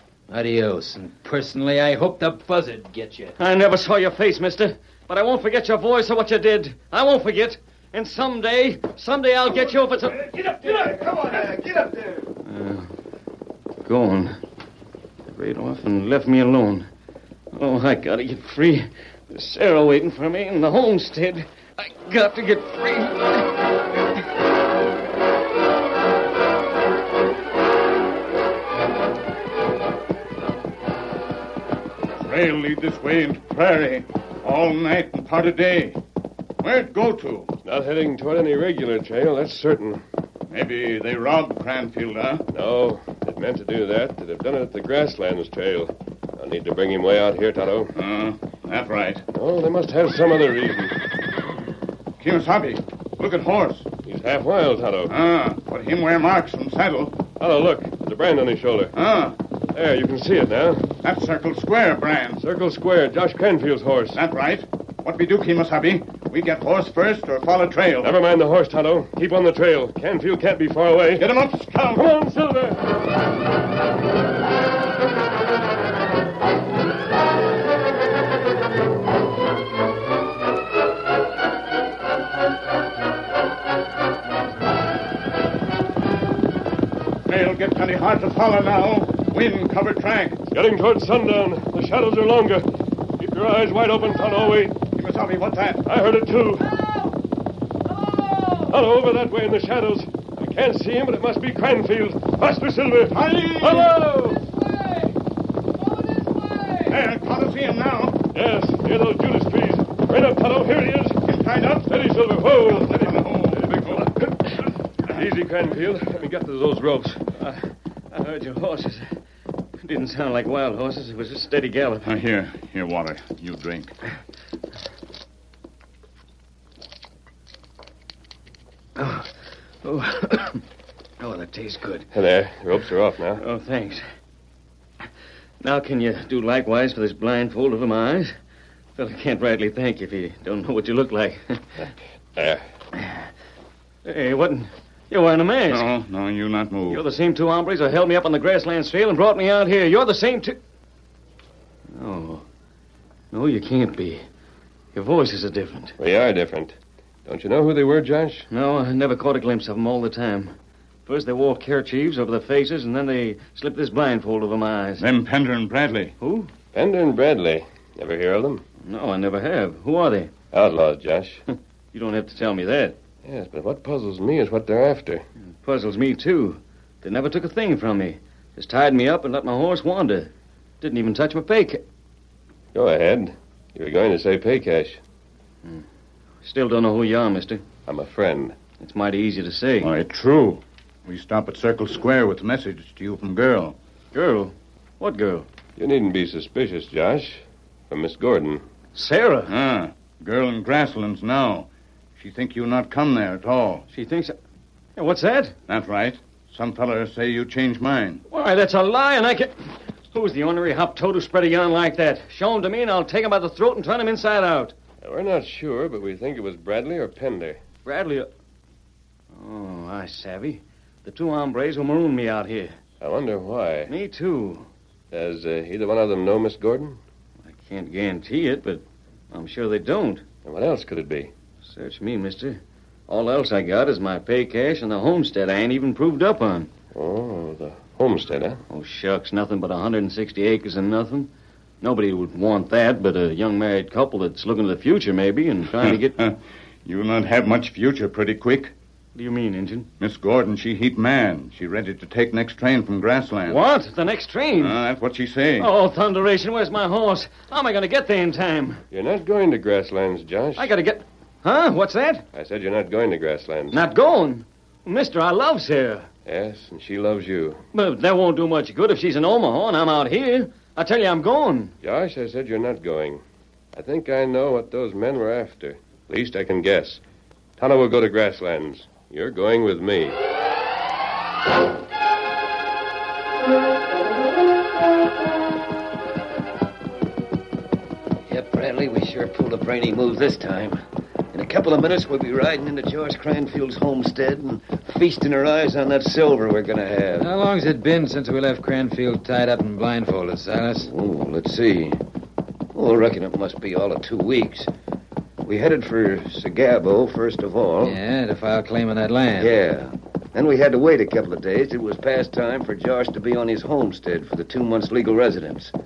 Adios. And personally, I hope the buzzard gets you. I never saw your face, mister. But I won't forget your voice or what you did. I won't forget. And someday, someday I'll get you if it's a... Get up, get up. Come on, get up there. Uh, Gone. Right off and left me alone. Oh, I gotta get free. There's Sarah waiting for me in the homestead. I got to get free. Trail lead this way into prairie all night and part of day. Where'd go to? Not heading toward any regular trail, that's certain. Maybe they robbed Cranfield, huh? No, it meant to do that. They'd have done it at the grasslands trail. I'll need to bring him way out here, Tonto. Uh, that's right. Oh, they must have some other reason. Kiyosabe, Look at horse. He's half wild, Tonto. Ah, but him wear marks from saddle. Tonto, look. There's a brand on his shoulder. Ah. There, you can see it now. That's Circle Square brand. Circle Square, Josh Cranfield's horse. That right. What we do, Kemosabe, we get horse first or follow trail. Never mind the horse, Tonto. Keep on the trail. Canfield can't be far away. Get him up, scout. Come on, Silver. Trail get plenty hard to follow now. Wind covered track. It's getting towards sundown. The shadows are longer. Keep your eyes wide open, Tonto. Wait. Kemosabe, what's that? I heard it too. Tonto, over that way in the shadows. I can't see him, but it must be Cranfield. Faster, Silver. Hi. Hello. There, Tonto, see him now. Yes, near those Judas trees. Right up, Tonto. Here he is. Him tied up. Steady, Silver. Whoa. Steady. Steady, big fella. Easy, Cranfield. Let me get to those ropes. I heard your horses. It didn't sound like wild horses. It was a steady gallop. Now, here, here, water. You drink. Oh, oh, oh that tastes good. There. The ropes are off now. Oh, thanks. Now, can you do likewise for this blindfold over my eyes? Fella can't rightly thank you if he don't know what you look like. There. Uh, hey, what? in- You're wearing a mask. No, no, you not move. You're the same two hombres who held me up on the grasslands trail and brought me out here. You're the same two. No. No, you can't be. Your voices are different. We are different. Don't you know who they were, Josh? No, I never caught a glimpse of them all the time. First they wore kerchiefs over their faces, and then they slipped this blindfold over my eyes. Them Pender and Bradley. Who? Bender and Bradley. Never hear of them? No, I never have. Who are they? Outlaws, Josh. You don't have to tell me that. Yes, but what puzzles me is what they're after. Puzzles me, too. They never took a thing from me. Just tied me up and let my horse wander. Didn't even touch my pay ca- Go ahead. You were going to say pay cash. Hmm. Still don't know who you are, mister. I'm a friend. It's mighty easy to say. Why, true. We stop at Circle Square with a message to you from girl. Girl? What girl? You needn't be suspicious, Josh. From Miss Gordon. Sarah. Ah, girl in Grasslands now. She think you not come there at all. She thinks. Hey, What's that? That right. Some feller say you change mind. Why, that's a lie, and I can. Who's the ornery hop toad who spread a yarn like that? Show him to me, and I'll take him by the throat and turn him inside out. Now, We're not sure, but we think it was Bradley or Pender. Bradley. uh, Oh, I savvy. The two hombres who marooned me out here. I wonder why. Me, too. Does uh, either one of them know Miss Gordon? I can't guarantee it, but I'm sure they don't. And what else could it be? Search me, mister. All else I got is my pay cash and the homestead I ain't even proved up on. Oh, the homestead, huh? Oh, shucks, nothing but 160 acres and nothing. Nobody would want that but a young married couple that's looking to the future, maybe, and trying to get. what you not have much future pretty quick. do you mean, Injun? Miss Gordon, she heat man. She ready to take next train from Grasslands. What? The next train? Ah, that's what she say. oh, thunderation, where's my horse? How am I going to get there in time? You're not going to Grasslands, Josh. I got to get. Huh? What's that? I said you're not going to Grasslands. Not going. Mister, I love Sarah. Yes, and she loves you. But that won't do much good if she's in Omaha and I'm out here. I tell you, I'm going. Josh, I said you're not going. I think I know what those men were after. At least I can guess. Tonto will go to Grasslands. You're going with me. Yep, Bradley, we sure pulled a brainy move this time. In a couple of minutes, we'll be riding into George Cranfield's homestead and feasting our eyes on that silver we're going to have. How long's it been since we left Cranfield tied up and blindfolded, Silas? Oh, let's see. Oh, I reckon it must be all of two weeks. We headed for Sagabo, first of all. Yeah, to file claim on that land. Yeah. Then we had to wait a couple of days. It was past time for Josh to be on his homestead for the two months' legal residence.